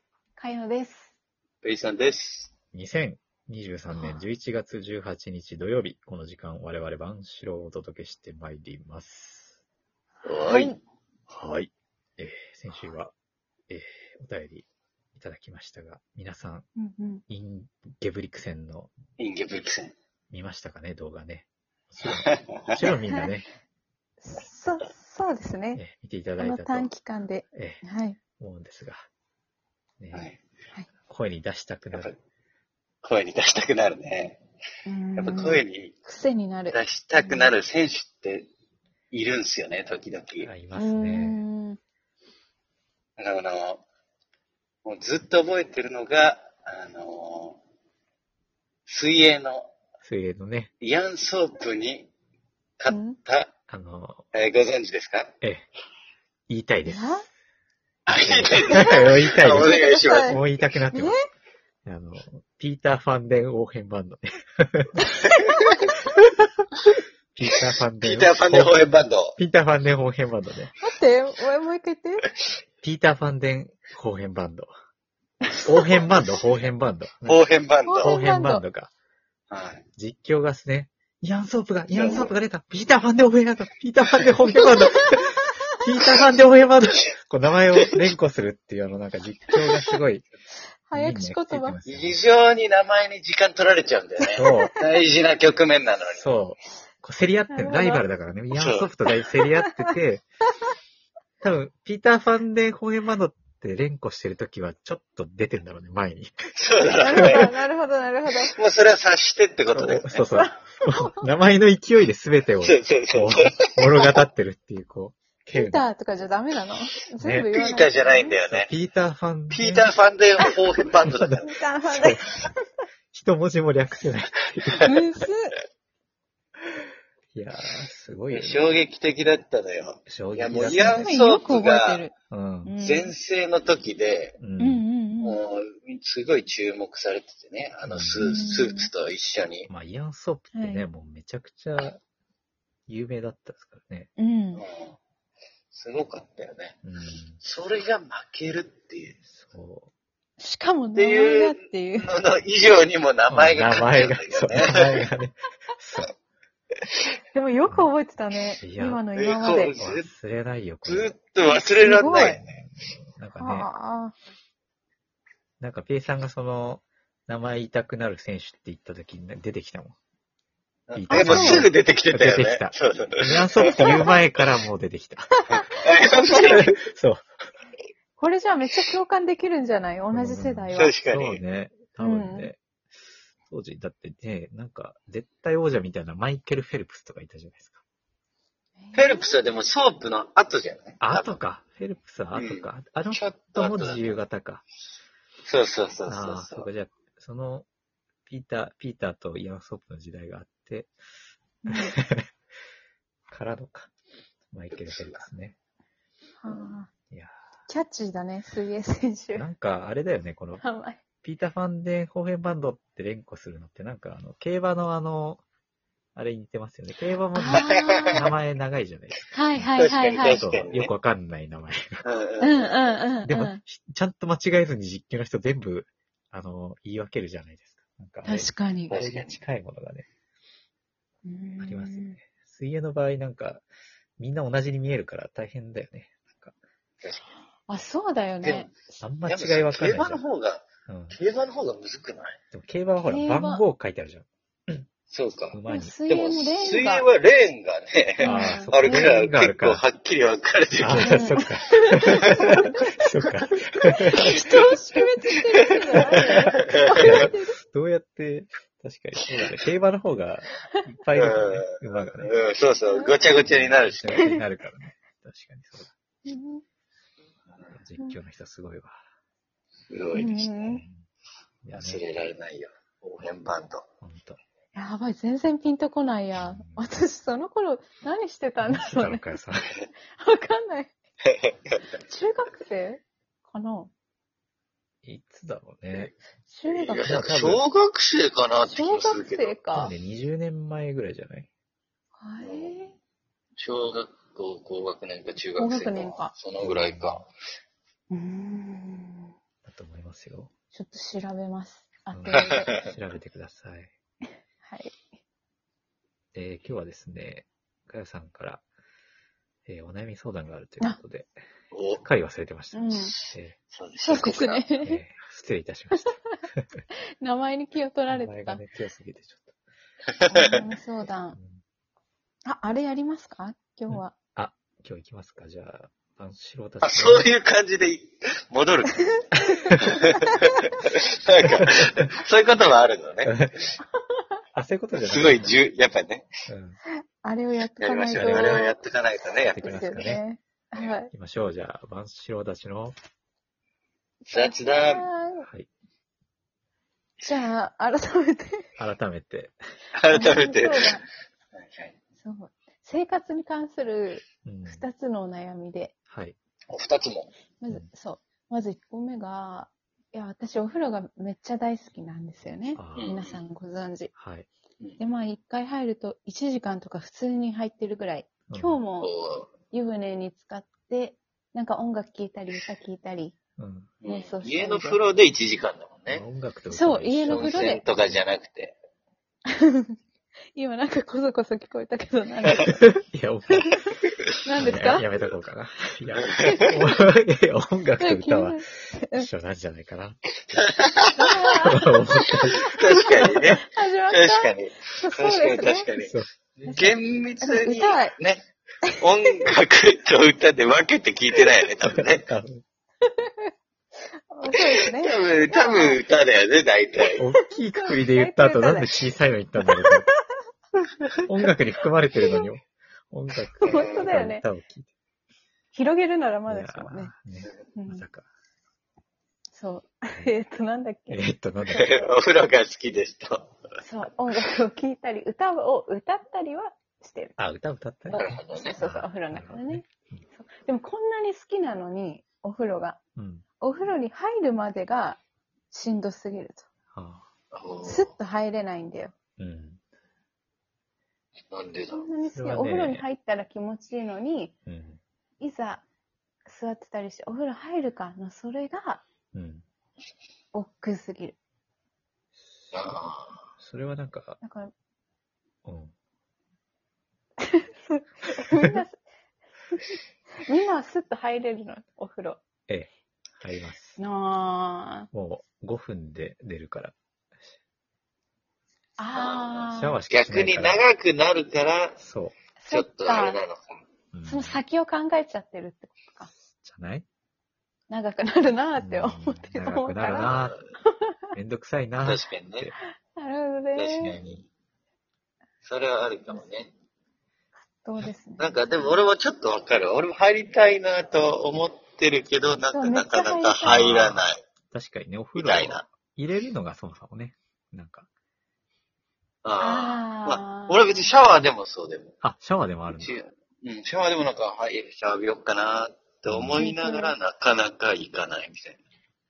かよです。ペイさんです。 2023年11月18日土曜日、この時間、我々万志郎をお届けしてまいります。は。。はい。えー先週は、えーお便りいただきましたが、皆さん、うんうん。インゲブリクセンのインゲブリクセン。見ましたかね、動画ね。もちろん、もちろんみんなね、そ、そうですね。ね見ていたあだいのたと短期間で。えはい。ー思うんですが、ねはい。声に出したくなやっぱる。声に出したくなるね。やっぱ声に。に癖になる。出したくなる選手っているんすよね、時々。ありうますね。ん。だからあの、もうずっと覚えてるのが、あの、水泳の水泳のね、イアンソープに勝った、あの、えーご存知ですかええ、言いたいです。いやあ、え言いたいえ言いたおいで願いしますす。いもう言いたくなってます。あの、ピーター・ファンデン・オーヘンバンドね。 ピーター・ファンデン。ピーター・ファンデホーエンバンド。ピーター・ファンデン・ホーヘンバンドね。待って、おいもう一回言って。ピーター・ファンデン・ホーヘンバンド。オーヘンバ ンド、ホーヘンバンド。ホーヘンバンド。ホホーーヘヘンンババンンドが。はい。実況がですね、イアンソープが、イアンソープが出た、ピーター・ファンデ・オーヘンバンド、ピーター・ファンデ・ホーヘンバン ド、ピーター・ファンデ・オーヘンバンド、こう名前を連呼するっていうあのなんか実況がすごい。早口言葉。いい非ね常に名前に時間取られちゃうんだよね。そう。大事な局面なのに。そう。こう競り合ってなるる、ほどライバルだからね。イアンソフトが競り合って て、多分、ピーター・ファンデン・ホーエンバンドって連呼してるときは、ちょっと出てんだろうね、前に。そうだなろうね。るほど、なるほど、な るほど。もうそれは察してってことだよね。そうそう。もう名前の勢いで全てを、こそうそうそう。う、物語ってるっていう、こう、ピ稀有ーなターとかじゃダメ なの全部ピ言わない。ーターじゃないんだよね。ピーター・ファンデン。ピーター・ファンデー・ホーヘンバンドだから。ピーターファンデ。一文字も略せない。むずっいやー、すごいよね、衝撃的だったのよ。衝いや撃もうだっイアたンね。よく覚えてる。うん。全盛の時で、う。うんうんんうん。もう、すごい注目されててね。あのスうーんスーツと一緒に。まあ、イアンソープってね、はいもうめちゃくちゃ有名だったですからね。うんうん。すごかったよね。うん。それが負けるっていうそう。しかも名前がっていう。のの以上にも名前名が勝っちゃ前うんがだ、そう、よ名ね。前がね。そう。でもよく覚えてたね。いや今の今まで。忘れないよ、こずれ。っと忘れられないよね。なんかね、ああ。なんかペイさんがその、名前言いたくなる選手って言った時に出てきたもん。いいやっぱすぐ出てきてたよね。出てきたそうそう。ニアンソープって言う前からもう出てきた。 そう。これじゃあめっちゃ共感できるんじゃない同じ世代は。確そかうに。ね。多分ね。当時、だってね、なんか、絶対王者みたいなマイケル・フェルプスとかいたじゃないですか。フェルプスはでもソープの後じゃないあとか。フェルプスはあとか。あのちょっと人も後だ自由形か。そうそうそうそああ、うそそうう。か、じゃあ、その、ピーター、ピーターとイアン・ソープの時代があ って、うんからのか。マイケル・フェルプスね。あいやーキャッチーだね、水泳選ー手。なんか、あれだよね、この、名前ピーター・ファンデン・ホーヘンバンドって連呼するのって、なんか、あの、競馬のあの、あれに似てますよね。競馬も名あ前長いじゃないですーはいはいはいはか。い。ちょ確っかにとよくわかんない名前。うんうんうんうんうん。でも、うんちゃんと間違えずに実況の人全部、あの、言い分けるじゃないですか。なんかあれ、確かに。あれに近いものがね。ありますようんね。水泳の場合なんか、みんな同じに見えるから大変だよね。あ、そうだよでもね。あんま違いわかんない競じゃ馬ん。の方が、うん、競馬の方がむずくないでも競馬はほら、競馬番号書いてあるじゃそうかん。。馬でもに。水で泳も、も水レーン泳が。はレーンがね、あーそっあるから、レーンがある結から構はっきり分かれてる。あう あ、んそっか。 そっか。 人を識別してるんじゃないのどうやって、確かにそうだね。競馬の方がいっぱいいるからね。馬がね。 うん、そうそう、ごちゃごちゃになるしね。幸せになるからね。確かにそうだ。実況の人すごいわ。すごういです。うんんいや忘ね、れられないよ。応援バンド。ほんと。やばい、全然ピンとこないや。私、その頃、何してたんだ何してたろう のね。かよさ。わかんない。中学生かないつだろうね。中学いや小学生かなって気小もする学けど生。か。で20年前ぐらいじゃないへえ小学高高学年か中学高生学年かか。そのぐらいか。うーん。だと思いますよ。ちょっと調べます。あうんとで。は調べてください。い。で、今日はですね、かやさんから、えーお悩み相談があるということで、おすっ、かり忘れてました。うん。えそうでそうですーね。えー失礼いたしま した。名前に気を取られて名前たが。ね、強すぎてちょっ悩み相と。う談。んあ、あれやりますか今日は。今日行きますかじゃあ、万四郎たち。あ、そういう感じでい戻る。なんか、そういうこともあるのね。 あ、そういうことじゃないすごい、じゅやっぱね、うん。あれをやっとやかりまないしと。ょうね。あれはやっとかないとね、やっぱてりきでますすよかねね。はい行。きましょう。じゃあ、万四郎たちの、雑談。はーいはい、じゃあ、改めて。改めて、改 めて。悩み相談はいそう。生活に関するうん、二つのお悩みで。はい。お二つも。まうずん、そう。まず1個目が、いや、私お風呂がめっちゃ大好きなんですよね。あうんー皆さんご存知。はい。で、まあ一回入ると1時間とか普通に入ってるぐらい。うん今日おもー湯船に浸かって、なんか音楽聴いたり、歌聴いたり。うん。うんねそうそう家の風呂で1時間だもんまあね。音楽と歌そもう一緒家の温風呂泉でとかじゃなくて。今なんかこそこそ聞こえたけ ど、なんで いや、もうなんですやかやめとこうかな。いや、いや音楽と歌はうん一緒なんじゃないか な。あー確かにね。始まっ確たかに。そう確かにですね確。かに。そう厳密に歌は、ね、音楽と歌で分けて聞いてないよね、多分ね。あそうです多ね。分、多分歌だよね、大体。 大きいくくりで言った後、なんで小さいの言ったんだろう。音楽に含まれてるのに、音楽と本当だよね。歌を聴いて。広げるならまいだやしもね。ーねうまんさか。そう。 えっと、なんだっえけ。ーっと、なんだっけ。お風呂が好きですと。そう、音楽を聴いたり、歌を歌ったりはしてる。あ、歌歌ったなるほどねそうそう、お風呂の中でね。なるそうでもこんなに好きなのに、お風呂が。ほどね。うん。お風呂に入るまでがしんどすぎるはあと。スッと入れないんだよ。うん。なんでだそろんなに好きそれはねな。お風呂に入ったら気持ちいいのに、うん。いざ座ってたりして、お風呂入るかの、それがうん。億劫すぎる。うな。それはなんか、だから、うん。みんな、みんなはスッと入れるの、お風呂。ええ、入ります。なもう5分で出るから。あ。ああ。シャワーしかしな逆いにから。長くなるから、そちそょっっとあれか。なのかう。うんその先を考えちゃってるってことか。じゃない長くなるなーって思って、うん思うか長くら。ななる。めんどくさいな。確かにね。なるほど確かね。に。それはあるかもね。そうですね。なんかでも俺もちょっとわかるわ。俺も入りたいなと思ってるけど、なんそかうめっなちかゃな入か入りたいらない確かにね、お風み呂たいな。入れるのがそもそもね。なんか。ああ。まあああ。、俺別にシャワーでもそうでも。あ、シャワーでもあるんだ。ちうん、シャワーでもなんか、はい、シャワー浴びよっかなって思いながら、なかなか行かないみたい